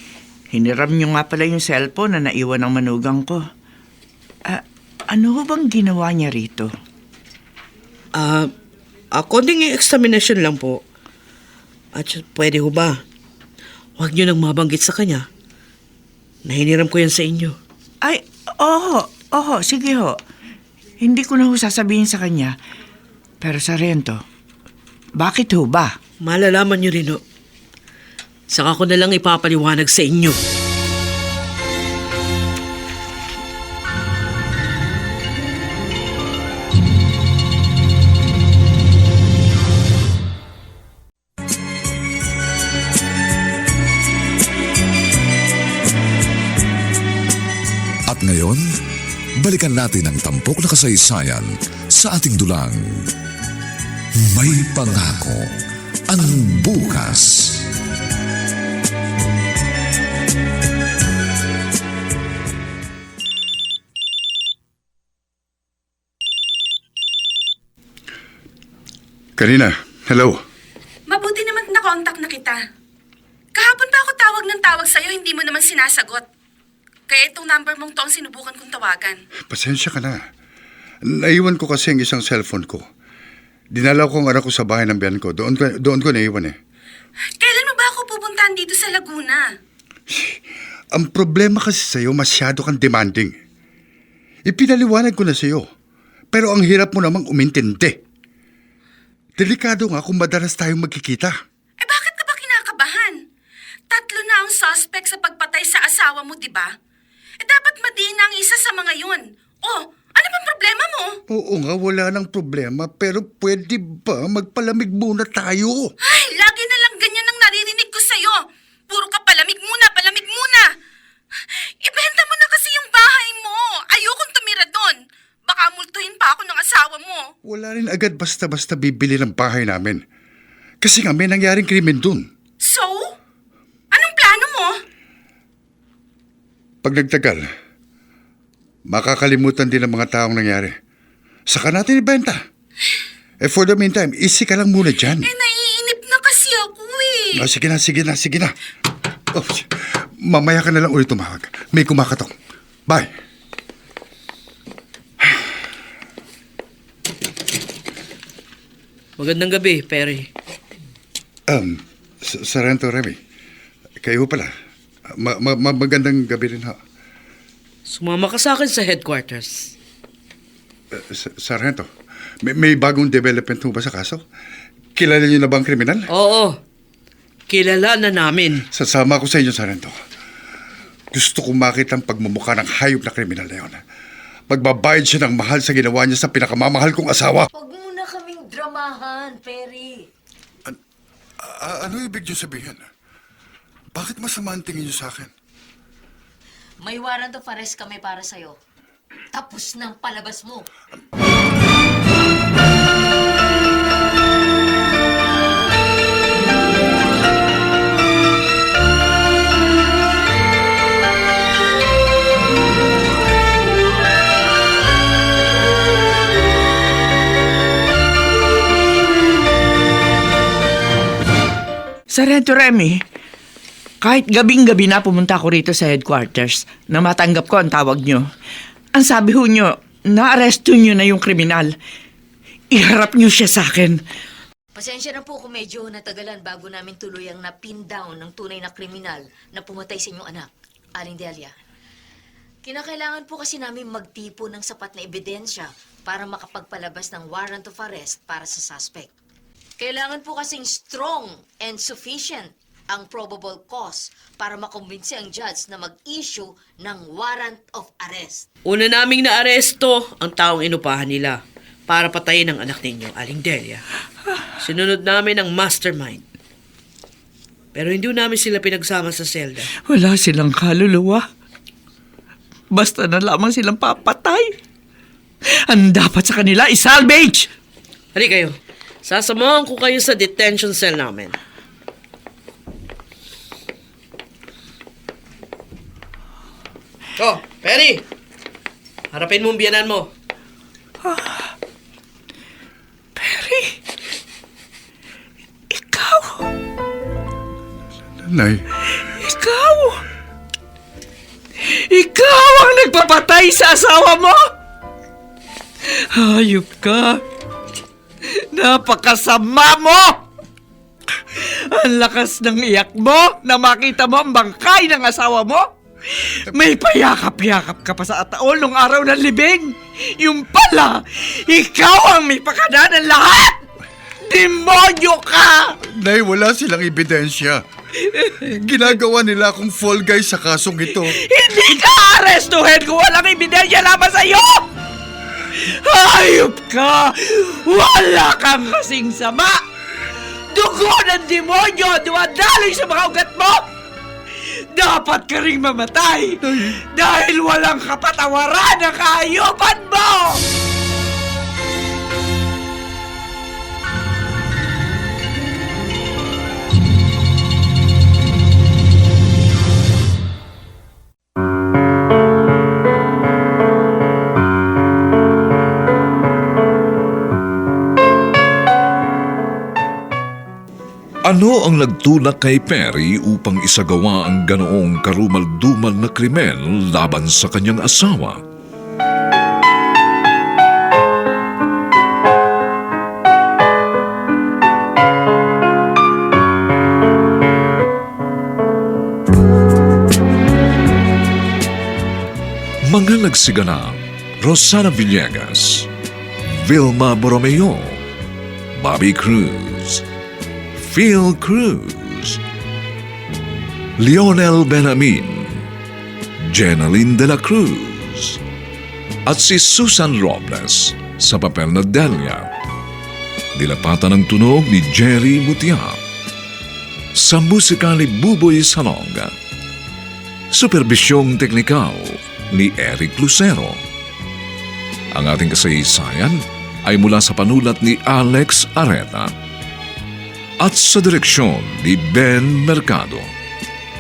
hiniram niyo nga pala yung cellphone na naiwan ng manugang ko. Ano ho bang ginawa niya rito? Ah, uh, konting examination lang po. At pwede ho ba? Huwag niyo nang mabanggit sa kanya. na hiniram ko yan sa inyo. Ay, oo, oo, sige ho. Hindi ko na ho sasabihin sa kanya. Pero Sarento, bakit ho ba? Malalaman niyo rin ho. Saka ko na lang ipapaliwanag sa inyo. Balikan natin ang tampok na kasaysayan sa ating dulang. May pangako ang bukas. Karina, hello. Mabuti naman nakontak na kita. Kahapon pa ako tawag ng tawag sa'yo, hindi mo naman sinasagot. Kaya itong number mong to ang sinubukan kong tawagan. Pasensya ka na. Naiwan ko kasi ang isang cellphone ko. Dinala ko ang anak ko sa bahay ng biyan ko. Doon, ko- doon ko naiwan eh. Kailan mo ba ako pupuntahan dito sa Laguna? Ang problema kasi sa'yo, masyado kang demanding. Ipinaliwanag ko na sa'yo. Pero ang hirap mo namang umintindi. Delikado nga kung madalas tayong magkikita. Eh bakit ka ba kinakabahan? Tatlo na ang suspect sa pagpatay sa asawa mo, di ba? Eh dapat madina ang isa sa mga yun. Oh, ano bang problema mo? Oo nga, wala nang problema. Pero pwede ba magpalamig muna tayo? Ay, lagi na lang ganyan ang naririnig ko sa'yo. Puro ka palamig muna, palamig muna. Ibenta mo na kasi yung bahay mo. Ayokong tumira doon. Baka multuhin pa ako ng asawa mo. Wala rin agad basta-basta bibili ng bahay namin. Kasi nga may nangyaring krimen dun. So? Anong plano mo? Pag nagtagal, makakalimutan din ng mga taong nangyari. Saka natin ibenta. Eh for the meantime, easy ka lang muna dyan. Eh, naiinip na kasi ako eh. Oh, sige na, sige na, sige na. Oh, mamaya ka na lang ulit tumawag. May kumakatok. Bye. Magandang gabi, Perry. Um, S- Sargento Remy, kayo pala. Ma- ma- ma- magandang gabi rin ho. Sumama ka sa akin sa headquarters. Uh, S- Sargento, may, may bagong development ho ba sa kaso? Kilala niyo na ba ang kriminal? Oo. Kilala na namin. Sasama ko sa inyo, Sargento. Gusto kong makita ang pagmumukha ng hayop na kriminal na yun. Magbabayad siya ng mahal sa ginawa niya sa pinakamamahal kong asawa. Huwag mo na kaming dramahan, Perry. ano ibig niyo sabihin? Bakit masama ang tingin niyo sa akin? May warrant of arrest kami para sa'yo. Tapos ng palabas mo. Sarento Remy, kahit gabing-gabi na pumunta ako rito sa headquarters na matanggap ko ang tawag nyo. Ang sabi ho nyo, naaresto nyo na yung kriminal. Iharap nyo siya sa akin. Pasensya na po kung medyo natagalan bago namin tuluyang na-pin down ng tunay na kriminal na pumatay sa inyong anak, Aling Delia. Kinakailangan po kasi namin magtipo ng sapat na ebidensya para makapagpalabas ng warrant of arrest para sa suspect. Kailangan po kasing strong and sufficient ang probable cause para makumbinsi ang judge na mag-issue ng warrant of arrest. Una naming naaresto ang taong inupahan nila para patayin ang anak ninyo, Aling Delia. Sinunod namin ang mastermind. Pero hindi namin sila pinagsama sa selda. Wala silang kaluluwa. Basta na lamang silang papatay. Ang dapat sa kanila, isalvage! Hali kayo. Sasamahan ko kayo sa detention cell namin. Oh, Perry! Harapin mo ang biyanan mo. Perry, ikaw, Nay, ikaw, ikaw ang nagpapatay sa asawa mo? Hayop ka. Napakasama mo! Ang lakas ng iyak mo na makita mo ang bangkay ng asawa mo. May payakap-yakap ka pa sa ataol nung araw ng libing. Yung pala, ikaw ang may pakana ng lahat! Demonyo ka! Nay, wala silang ebidensya. Ginagawa nila akong fall guy sa kasong ito. Hindi ka arestuhin kung walang ebidensya laban sa'yo! Hayop ka! Wala kang kasing sama! Dugo ng demonyo dumadaloy sa mga ugat mo! Dapat ka ring mamatay dahil walang kapatawaran ang kahayupan mo! Ano ang nagtulak kay Perry upang isagawa ang ganoong karumal-dumal na krimen laban sa kanyang asawa? Mga nagsigala, Rosana Villegas, Vilma Borromeo, Bobby Cruz, Phil Cruz, Lionel Benamin, Jenaline de la Cruz, at si Susan Robles sa papel na Delia. Dilapatan ng tunog ni Jerry Mutia. Sa musika ni Buboy Salonga. Superbisyong teknikal ni Eric Lucero. Ang ating kasaysayan ay mula sa panulat ni Alex Areta at sa direksyon ni Ben Mercado.